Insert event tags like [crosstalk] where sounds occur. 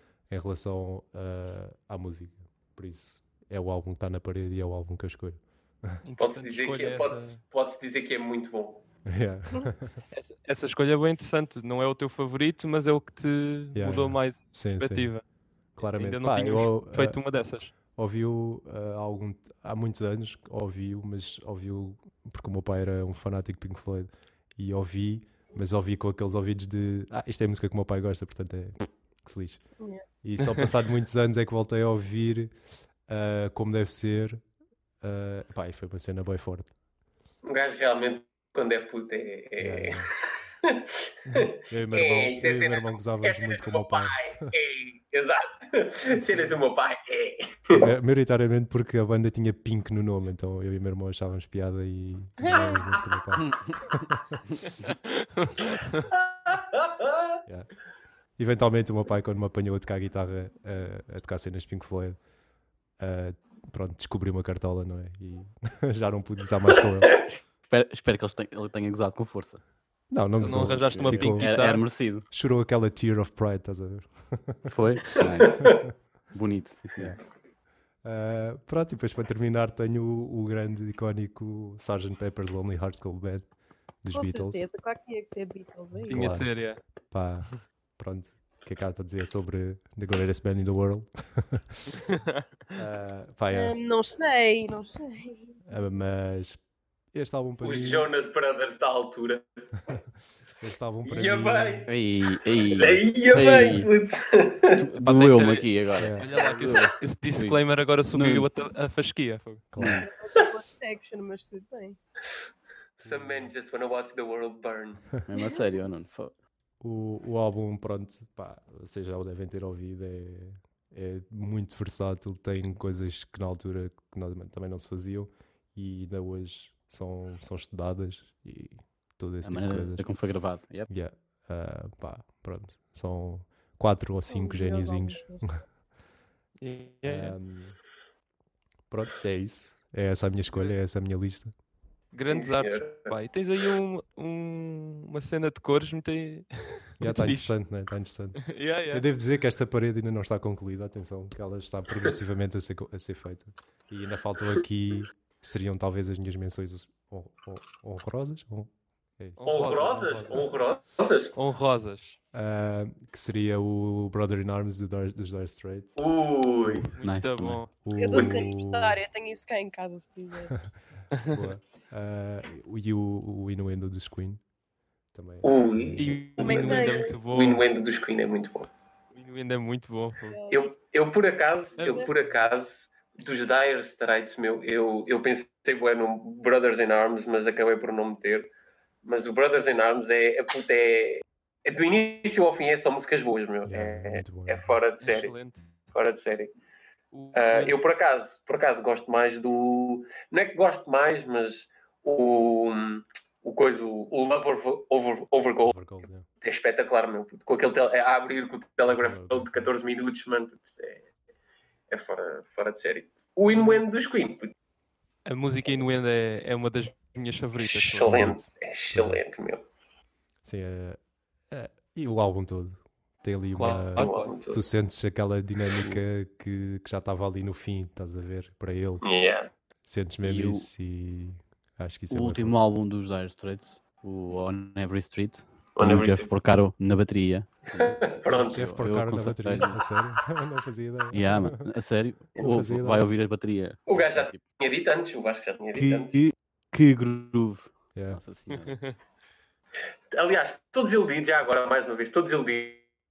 em relação ah, à música. Por isso, é o álbum que está na parede e é o álbum que eu escolho. Pode-se Interessante dizer, que escolha é, pode-se- pode-se dizer que é muito bom. [laughs] Yeah. essa, essa escolha é bem interessante. Não é o teu favorito, mas é o que te Yeah, mudou yeah. mais a sim, sim. perspectiva. Claramente. Ainda não Pá, tínhamos eu, ah, feito uma dessas. ouviu ah, há, algum, há muitos anos, ouviu, mas ouviu porque o meu pai era um fanático de Pink Floyd e ouvi, mas ouvi com aqueles ouvidos de ah, isto é música que o meu pai gosta, portanto é que se lixe. Yeah. E só passado muitos anos é que voltei a ouvir ah, como deve ser. Ah, pá, e foi uma cena bem forte. Um gajo realmente, quando é puto, é. é- Yeah, yeah. Eu e o meu irmão, É, isso é eu e o meu cena- irmão é gozávamos cena muito com do o meu pai. [laughs] é, exato. Cenas do meu pai. É. [laughs] É, Maioritariamente porque a banda tinha pink no nome, então eu e o meu irmão achávamos piada e. gozávamos muito com o meu pai. Eventualmente, o meu pai, quando me apanhou a tocar guitarra, eh, a, tocar cenas de Pink Floyd, eh, pronto, descobri uma cartola, não é? E [laughs] já não pude usar mais com ele. Espero, espero que eles tenham- ele tenha gozado com força. Não, não, Então não gozou. arranjaste uma Ficou- pink Era, guitar. era merecido. Chorou aquela tear of pride, estás a ver? Foi? Nice. Bonito, sim, sim. Eh, pronto, e depois para terminar, tenho o, o grande, icónico Sgt. Pepper's Lonely Hearts Club Band dos Com Beatles. certeza, claro que tinha que ter Beatles. é isso. Tinha Claro. de ser, [laughs] yeah. Pá, pronto, o que acabo para dizer sobre The Greatest Band in the World? [laughs] Eh, pá, é, Ah, Não sei, não sei. eh, mas este álbum para Os mim. Jonas Brothers da altura. Este álbum para Ia mim. bem. Ei, ei. Daí ia bem, Ei. putz. Doeu-me aqui agora. É, Olha lá que esse, esse disclaimer agora subiu Não. a, a fasquia. fogo. claro. Protection, mas tudo bem. Some men just wanna watch the world burn. Mesmo a sério, Nuno. Fo- O, o álbum, pronto, pá, vocês já o devem ter ouvido, é, é muito versátil, tem coisas que na altura que nós também não se faziam e ainda hoje são, são estudadas e todo esse A tipo de coisas. tipo maneira como foi gravado. Yep. Yeah. Ah, pá, pronto, são quatro É um ou cinco Os meus geniozinhos. álbuns. Yeah. Ahm, pronto, é isso. É essa a minha escolha, é essa a minha lista. Grandes Sim, artes. senhor. Pá, e tens aí um- um- uma cena de cores muito. aí- [laughs] Já Muito está fixe. interessante, né? Está interessante. Yeah, yeah. Eu devo dizer que esta parede ainda não está concluída, atenção, que ela está progressivamente a ser, co- a ser feita. E ainda faltam aqui, seriam talvez as minhas menções hon- hon- honrosas, hon- é isso. Honrosas? Honrosas? Honrosas. Ah, que seria o Brother in Arms do Dire- dos Dire Straits, Ui. Muito Nice também. bom. o, Eu não sei mostrar, eu tenho isso cá em casa se [laughs] quiser. boa, ah, o- e o, o Inuendo dos Queen, também. Ah, Ui. [laughs] E o Também Inuendo é tenho. muito bom. O inuendo dos Queen é muito bom. O Inuendo é muito bom. fogo. Eu, eu por acaso, É eu mesmo? por acaso, dos Dire Straits, meu, eu, eu pensei bué, no Brothers in Arms, mas acabei por não meter. Mas o Brothers in Arms é, é, puta, é, é do início ao fim, é só músicas boas, meu. Yeah, É, muito bom. é fora de série, Excelente. fora de série. O- Ah, eu por acaso, por acaso gosto mais do. Não é que gosto mais, mas o, o coisa, o Love Over, over, over Gold Overgold, yeah. é espetacular, meu. puto. Com aquele tele- é, a abrir com o Telegraph Claro, Road de 14 minutos, mano, puto, é, é fora, fora de série. O Inuendo dos Queen, puto, A música Inuendo é, é uma das minhas favoritas. fogo. excelente, é excelente, meu. Sim, é- é- e o álbum todo. Tem ali Claro. uma, Ah, Eu amo tudo. tu sentes aquela dinâmica que, que já estava ali no fim, estás a ver, para ele. Yeah. Sentes mesmo E o- isso e acho que isso O é bué último álbum dos Dire Straits, o On Every Street, On com o Every Jeff Porcaro na bateria. foda. Pronto, Jeff Eu- eu Porcaro na bateria, aconselho. a sério? [laughs] Não fazia ideia. [laughs] Yeah, mano, a sério, Não ouve, fazia ideia. vai ouvir a bateria. O gajo já- Tipo, tinha dito antes, o Vasco já tinha dito que, antes. que, que groove. [laughs] Yeah. Nossa [laughs] senhora. [laughs] Aliás, estou desiludido já agora, mais uma vez, estou desiludido